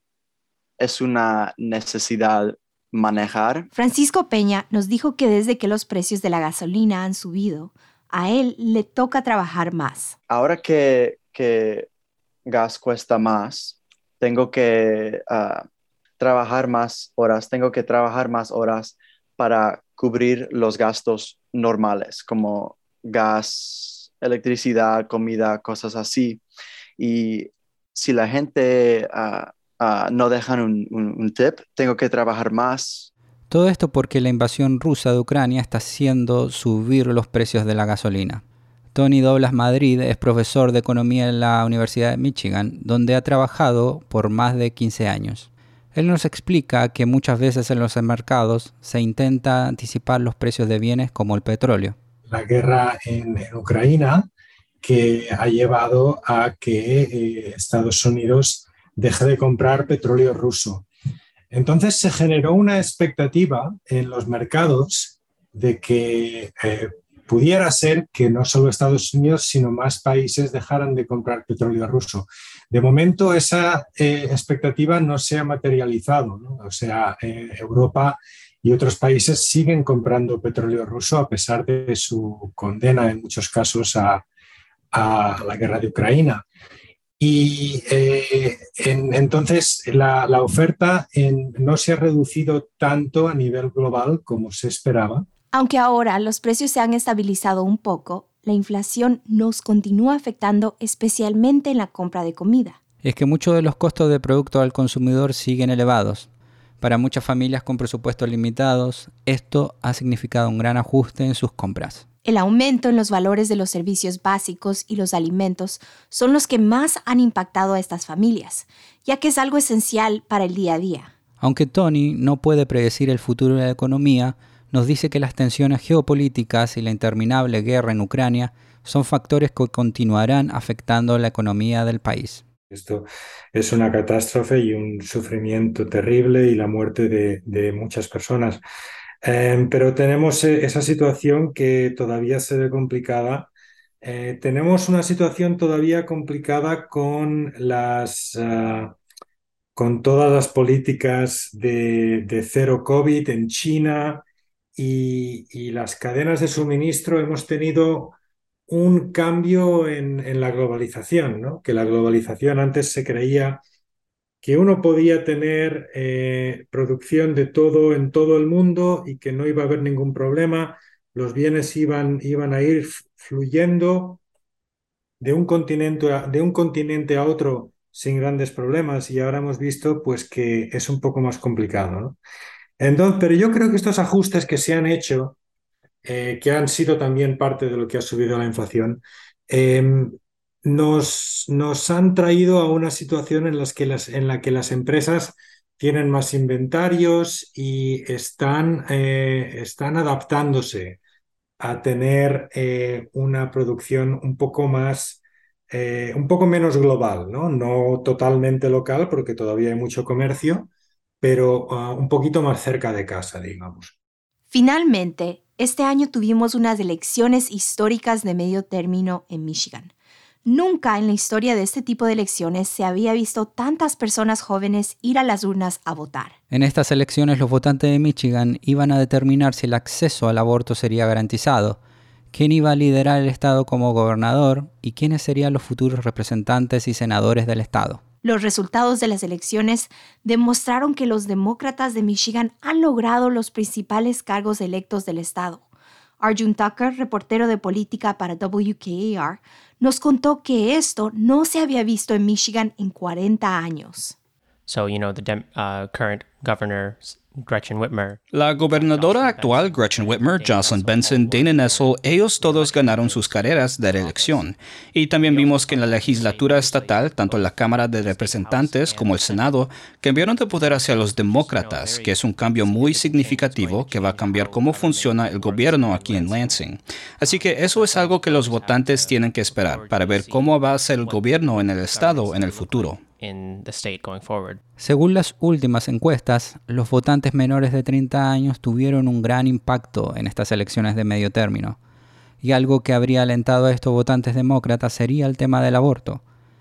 es una necesidad manejar. Francisco Peña nos dijo que desde que los precios de la gasolina han subido, a él le toca trabajar más. Ahora que, que gas cuesta más, tengo que ah, trabajar más horas, tengo que trabajar más horas para cubrir los gastos normales, como gas, electricidad, comida, cosas así. Y si la gente ah, ah, no dejan un, un, tip, tengo que trabajar más. Todo esto porque la invasión rusa de Ucrania está haciendo subir los precios de la gasolina. Tony Doblas Madrid es profesor de economía en la Universidad de Michigan, donde ha trabajado por más de 15 años. Él nos explica que muchas veces en los mercados se intenta anticipar los precios de bienes como el petróleo la guerra en, Ucrania, que ha llevado a que eh, Estados Unidos deje de comprar petróleo ruso. Entonces se generó una expectativa en los mercados de que eh, pudiera ser que no solo Estados Unidos, sino más países dejaran de comprar petróleo ruso. De momento esa eh, expectativa no se ha materializado. O sea, Europa y otros países siguen comprando petróleo ruso a pesar de su condena en muchos casos a, la guerra de Ucrania. Y eh, entonces la, oferta no se ha reducido tanto a nivel global como se esperaba. Aunque ahora los precios se han estabilizado un poco, la inflación nos continúa afectando especialmente en la compra de comida. Es que muchos de los costos de producto al consumidor siguen elevados. Para muchas familias con presupuestos limitados, esto ha significado un gran ajuste en sus compras. El aumento en los valores de los servicios básicos y los alimentos son los que más han impactado a estas familias, ya que es algo esencial para el día a día. Aunque Tony no puede predecir el futuro de la economía, nos dice que las tensiones geopolíticas y la interminable guerra en Ucrania son factores que continuarán afectando la economía del país. Esto es una catástrofe y un sufrimiento terrible y la muerte de, muchas personas. Em, pero tenemos eh, esa situación que todavía se ve complicada. Eh, tenemos una situación todavía complicada con las, ah, con todas las políticas de, de, cero COVID en China y, y las cadenas de suministro. Hemos tenido un cambio en, la globalización, ¿no? que la globalización antes se creía que uno podía tener eh, producción de todo en todo el mundo y que no iba a haber ningún problema, los bienes iban, iban a ir fluyendo de un, continente a, de un continente a otro sin grandes problemas y ahora hemos visto pues que es un poco más complicado. Entonces, pero yo creo que estos ajustes que se han hecho eh, que han sido también parte de lo que ha subido la inflación, em, nos, han traído a una situación en, las que las, en la que las empresas tienen más inventarios y están, eh, adaptándose a tener eh, una producción un poco más, un poco menos global, ¿no? no totalmente local porque todavía hay mucho comercio, pero ah, un poquito más cerca de casa, digamos. Finalmente, este año tuvimos unas elecciones históricas de medio término en Michigan. Nunca en la historia de este tipo de elecciones se había visto tantas personas jóvenes ir a las urnas a votar. En estas elecciones los votantes de Michigan iban a determinar si el acceso al aborto sería garantizado, quién iba a liderar el estado como gobernador y quiénes serían los futuros representantes y senadores del estado. Los resultados de las elecciones demostraron que los demócratas de Michigan han logrado los principales cargos electos del estado. Arjun Tucker, reportero de política para WKAR, nos contó que esto no se había visto en Michigan en 40 años. So, you know, the uh, current governor Gretchen Whitmer. La gobernadora actual, Gretchen Whitmer, Jocelyn Benson, Dana Nessel, ellos todos ganaron sus carreras de reelección. Y también vimos que en la legislatura estatal, tanto la Cámara de Representantes como el Senado, cambiaron de poder hacia los demócratas, que es un cambio muy significativo que va a cambiar cómo funciona el gobierno aquí en Lansing. Así que eso es algo que los votantes tienen que esperar para ver cómo va a ser el gobierno en el estado en el futuro. Según las últimas encuestas, los votantes menores de 30 años tuvieron un gran impacto en estas elecciones de medio término, y algo que habría alentado a estos votantes demócratas sería el tema del aborto.